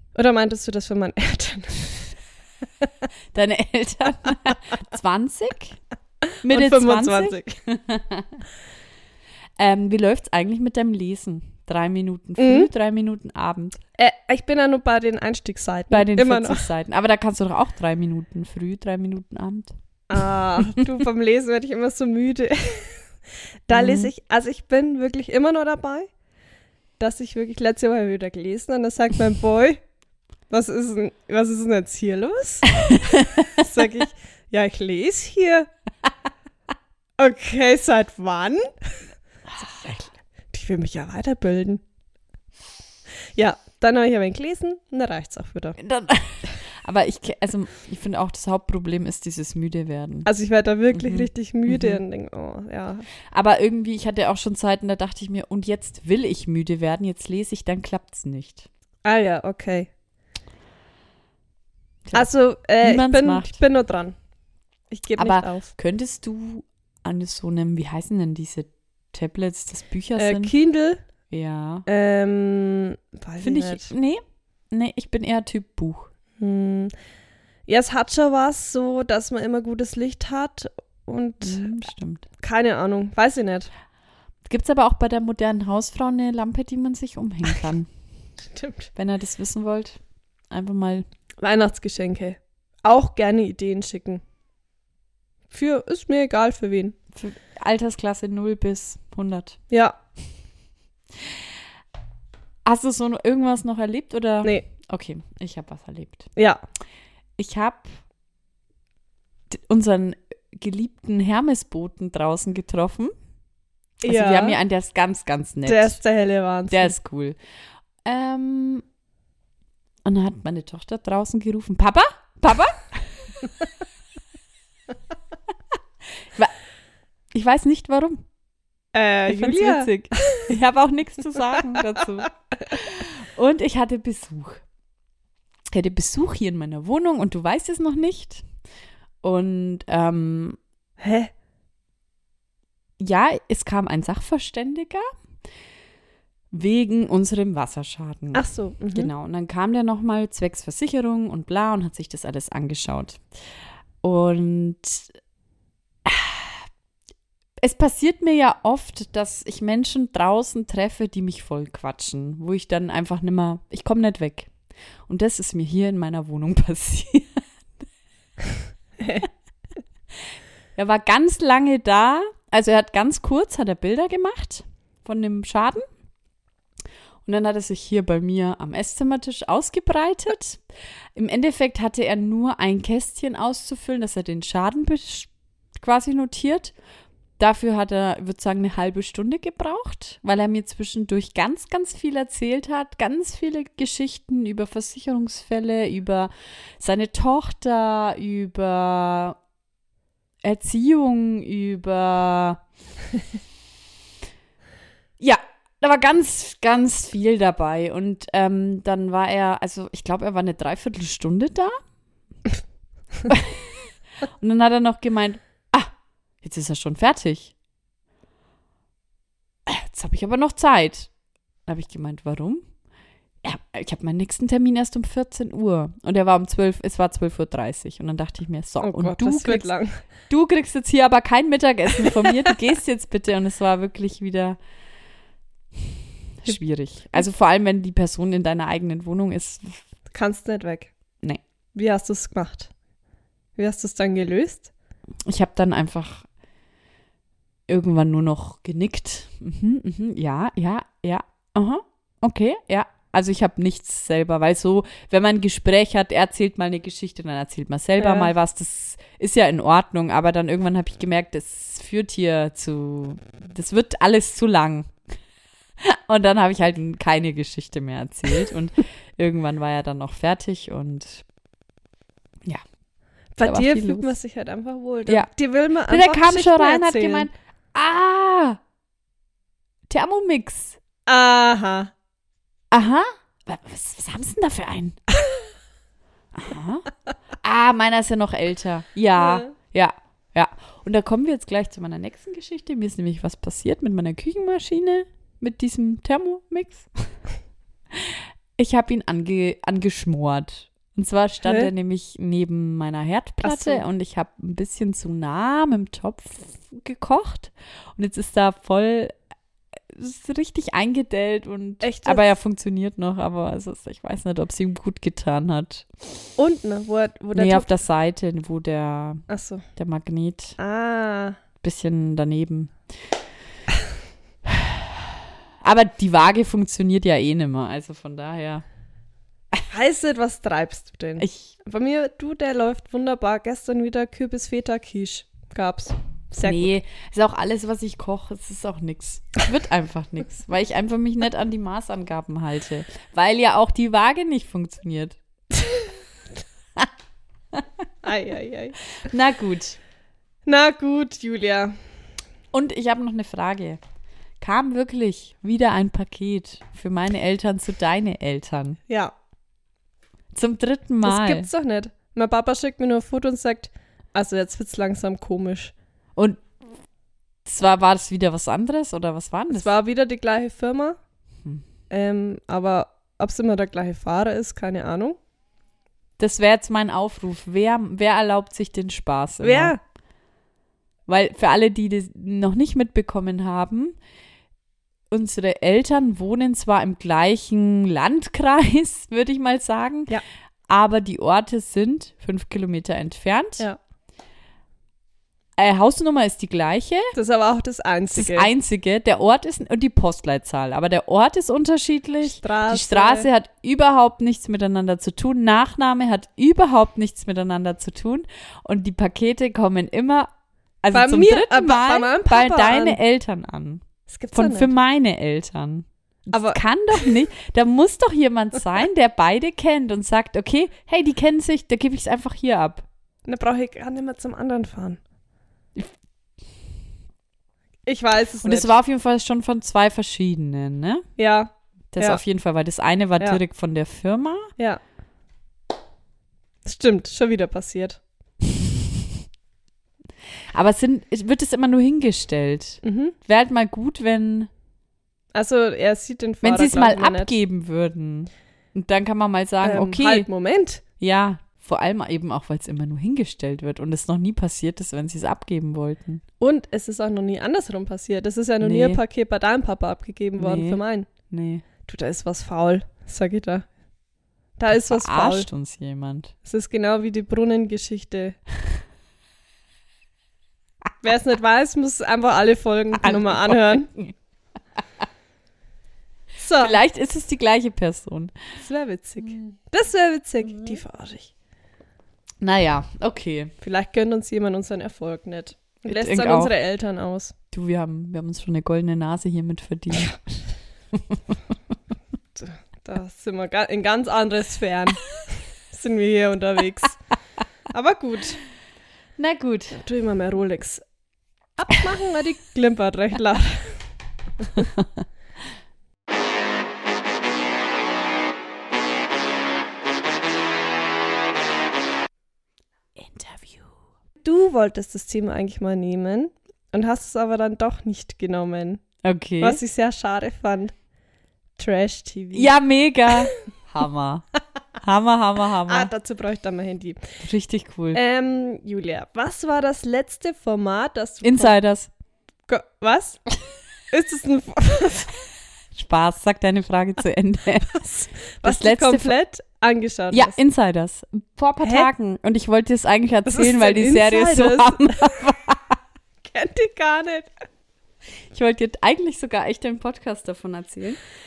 Oder meintest du das für meine Eltern? Deine Eltern? 20? Mitte und 20? Ähm, wie läuft's eigentlich mit deinem Lesen? Drei Minuten früh, Mhm. drei Minuten Abend. Äh, ich bin ja nur bei den Einstiegsseiten. Bei den Immer 40 noch. Seiten. Aber da kannst du doch auch drei Minuten früh, drei Minuten Abend. Ah, du, vom Lesen werde ich immer so müde. da Mhm. lese ich, also ich bin wirklich immer nur dabei, dass ich wirklich letzte Woche wieder gelesen und da sagt mein Boy, was ist denn, was ist denn jetzt hier los? Sag ich, Ja, ich lese hier. Okay, seit wann? Ich will mich ja weiterbilden. Ja, dann habe ich ein wenig gelesen und dann reicht's auch wieder. Dann, aber ich, ke- also ich finde auch, das Hauptproblem ist dieses müde werden. Also ich werde da wirklich Mhm. richtig müde Mhm. und denke, oh ja. Aber irgendwie, ich hatte auch schon Zeiten, da dachte ich mir, und jetzt will ich müde werden, jetzt lese ich, dann klappt's nicht. Ah ja, okay. Klar. Also äh, ich, Niemand's bin, macht. ich bin nur dran. Ich gebe nicht Aber auf. Könntest du an so einem, wie heißen denn diese Tablets, das Bücher Äh, sind? Kindle, ja. ähm, weiß Finde ich ich, nicht. nee, nee, ich bin eher Typ Buch. Hm. Ja, es hat schon was so, dass man immer gutes Licht hat und Mhm, stimmt. keine Ahnung, weiß ich nicht. Gibt es aber auch bei der modernen Hausfrau eine Lampe, die man sich umhängen kann? Stimmt. Wenn ihr das wissen wollt, einfach mal. Weihnachtsgeschenke. Auch gerne Ideen schicken. Für, ist mir egal für wen. Für Altersklasse 0 bis 100. Ja, Hast du so noch irgendwas noch erlebt oder? nee, Okay, ich habe was erlebt. ja. Ich habe unseren geliebten Hermesboten draußen getroffen. Also ja. wir haben hier einen, der ist ganz, ganz nett. Der ist der helle Wahnsinn. Der ist cool. Ähm, und dann hat meine Tochter draußen gerufen, Papa, Papa. Ich wa- ich weiß nicht warum. äh, Ich fand's Julia. witzig. Ich habe auch nichts zu sagen dazu. Und ich hatte Besuch. Ich hatte Besuch hier in meiner Wohnung und du weißt es noch nicht. Und ähm, Hä? ja, es kam ein Sachverständiger wegen unserem Wasserschaden. Ach so. Mhm. Genau, und dann kam der nochmal zwecks Versicherung und bla und hat sich das alles angeschaut. Und ah, es passiert mir ja oft, dass ich Menschen draußen treffe, die mich voll quatschen, wo ich dann einfach nimmer, ich komme nicht weg. Und das ist mir hier in meiner Wohnung passiert. er war ganz lange da, also er hat ganz kurz, hat er Bilder gemacht von dem Schaden. Und dann hat er sich hier bei mir am Esszimmertisch ausgebreitet. Im Endeffekt hatte er nur ein Kästchen auszufüllen, dass er den Schaden besch- quasi notiert. Dafür hat er, ich würde sagen, eine halbe Stunde gebraucht, weil er mir zwischendurch ganz, ganz viel erzählt hat. Ganz viele Geschichten über Versicherungsfälle, über seine Tochter, über Erziehung, über. ja, da war ganz, ganz viel dabei. Und ähm, dann war er, also ich glaube, er war eine Dreiviertelstunde da. Und dann hat er noch gemeint, ah, jetzt ist er schon fertig. Äh, Jetzt habe ich aber noch Zeit. Dann habe ich gemeint, warum? Ja, ich habe meinen nächsten Termin erst um 14 Uhr. Und er war um 12, es war 12.30 Uhr. Und dann dachte ich mir, so, Oh und Gott, du das wird kriegst lang. du kriegst jetzt hier aber kein Mittagessen von mir, du gehst jetzt bitte. Und es war wirklich wieder schwierig. Also vor allem, wenn die Person in deiner eigenen Wohnung ist. Kannst nicht weg. Nee. Wie hast du es gemacht? Wie hast du es dann gelöst? Ich habe dann einfach irgendwann nur noch genickt. Mhm, mhm, ja, ja, ja. Aha, okay, ja. Also ich habe nichts selber, weil so, wenn man ein Gespräch hat, er erzählt mal eine Geschichte, dann erzählt man selber Ja. mal was. Das ist ja in Ordnung, aber dann irgendwann habe ich gemerkt, das führt hier zu, das wird alles zu lang. Und dann habe ich halt keine Geschichte mehr erzählt und irgendwann war er dann auch fertig und Bei war dir viel fühlt los. man sich halt einfach wohl. Ja. Dir will man Und der einfach kam Geschichten schon rein, hat erzählen. gemeint, ah, Thermomix. Aha. Aha. Wa- Was, was haben sie denn da für einen? Aha. Ah, meiner ist ja noch älter. Ja, Ja. ja, ja. Und da kommen wir jetzt gleich zu meiner nächsten Geschichte. Mir ist nämlich was passiert mit meiner Küchenmaschine, mit diesem Thermomix. Ich habe ihn ange angeschmort. Und zwar stand Hä? er nämlich neben meiner Herdplatte Ach so. und ich habe ein bisschen zu nah mit dem Topf gekocht. Und jetzt ist da voll es ist richtig eingedellt und Echt aber jetzt? er funktioniert noch, aber es ist, ich weiß nicht, ob es ihm gut getan hat. Unten, ne, wo, er- wo der nee, Topf- auf der Seite, wo der, Ach so. der Magnet Ah. bisschen daneben. Aber die Waage funktioniert ja eh nimmer, also von daher. weiß nicht, was treibst du denn? Ich, Bei mir, du, der läuft wunderbar. Gestern wieder Kürbis Feta Quiche gab's. Sehr gut. nee, ist auch alles, was ich koche, es ist auch nix. Wird einfach nix, weil ich einfach mich nicht an die Maßangaben halte. Weil ja auch die Waage nicht funktioniert. Ei, ei, ei. Na gut. Na gut, Julia. Und ich habe noch eine Frage. Kam wirklich wieder ein Paket für meine Eltern zu deine Eltern? Ja, Zum dritten das Mal. gibt's doch nicht. Mein Papa schickt mir nur ein Foto und sagt, also jetzt wird's langsam komisch. Und zwar war das wieder was anderes oder was war denn das? Es war wieder die gleiche Firma, Hm. ähm, aber ob es immer der gleiche Fahrer ist, keine Ahnung. das wäre jetzt mein Aufruf. Wer, wer erlaubt sich den Spaß? Immer? Wer? Weil für alle, die das noch nicht mitbekommen haben, unsere Eltern wohnen zwar im gleichen Landkreis, würde ich mal sagen, Ja. aber die Orte sind fünf Kilometer entfernt. Ja. Äh, Hausnummer ist die gleiche, Das ist aber auch das das ist Einzige. das einzige. Der Ort ist und die Postleitzahl, aber der Ort ist unterschiedlich. Straße. Die Straße hat überhaupt nichts miteinander zu tun. Nachname hat überhaupt nichts miteinander zu tun. Und die Pakete kommen immer, also Bei zum mir, äh, bei- dritten Mal bei bei, meinem Papa deine an. Eltern an. Das gibt's Von, doch für nicht. meine Eltern. Das Aber- kann doch nicht. Da muss doch jemand sein, der beide kennt und sagt, okay, hey, die kennen sich, da gebe ich es einfach hier ab. Da brauche ich gar nicht mehr zum anderen fahren. Ich weiß es Und nicht. es war auf jeden Fall schon von zwei verschiedenen, ne? ja, Das Ja. auf jeden Fall, weil das eine war Ja. direkt von der Firma. ja. Stimmt, schon wieder passiert. Aber es sind, es wird es immer nur hingestellt. Mhm. Wäre halt mal gut, wenn Also er sieht den Fahrer. Wenn sie es glaub mal ich, noch nicht. abgeben würden. Und dann kann man mal sagen, Ähm, okay, Halt, Moment. ja, vor allem eben auch, weil es immer nur hingestellt wird und es noch nie passiert ist, wenn sie es abgeben wollten. Und es ist auch noch nie andersrum passiert. Es ist ja noch nie Nee. ein Paket bei deinem Papa abgegeben worden Nee. für meinen. Nee, Du, da ist was faul, sag ich da. Da ist was faul. verarscht uns jemand. Es ist genau wie die Brunnengeschichte. Wer es nicht weiß, muss einfach alle Folgen Alle nochmal anhören. So, Vielleicht Mhm. ist es die gleiche Person. das wäre witzig. Das wäre witzig. Mhm. Die verarsche ich. Naja, okay. Vielleicht gönnt uns jemand unseren Erfolg nicht. Und Ich lässt denk dann auch. unsere Eltern aus. Du, wir haben, wir haben uns schon eine goldene Nase hiermit verdient. Da sind wir ga- in ganz andere Sphären. sind wir hier unterwegs. Aber gut, Na gut. tu immer mehr Rolex. Abmachen, weil die klimpert recht laut. Interview. Du wolltest das Thema eigentlich mal nehmen und hast es aber dann doch nicht genommen. Okay. Was ich sehr schade fand. Trash-TV. Ja, mega. Hammer. Hammer, hammer, Ah, hammer. dazu brauche ich dann mein Handy. Richtig cool. Ähm, Julia, was war das letzte Format, das du. Insiders. Go- was? Ist es ein. Spaß, sag deine Frage zu Ende. was Das du letzte komplett angeschaut Ja, hast? Insiders. Vor ein paar Hä? Tagen. Und ich wollte es eigentlich Was ist erzählen, weil denn die Serie so Insiders? haben. Kennt ihr gar nicht. Ich wollte dir eigentlich sogar echt den Podcast davon erzählen.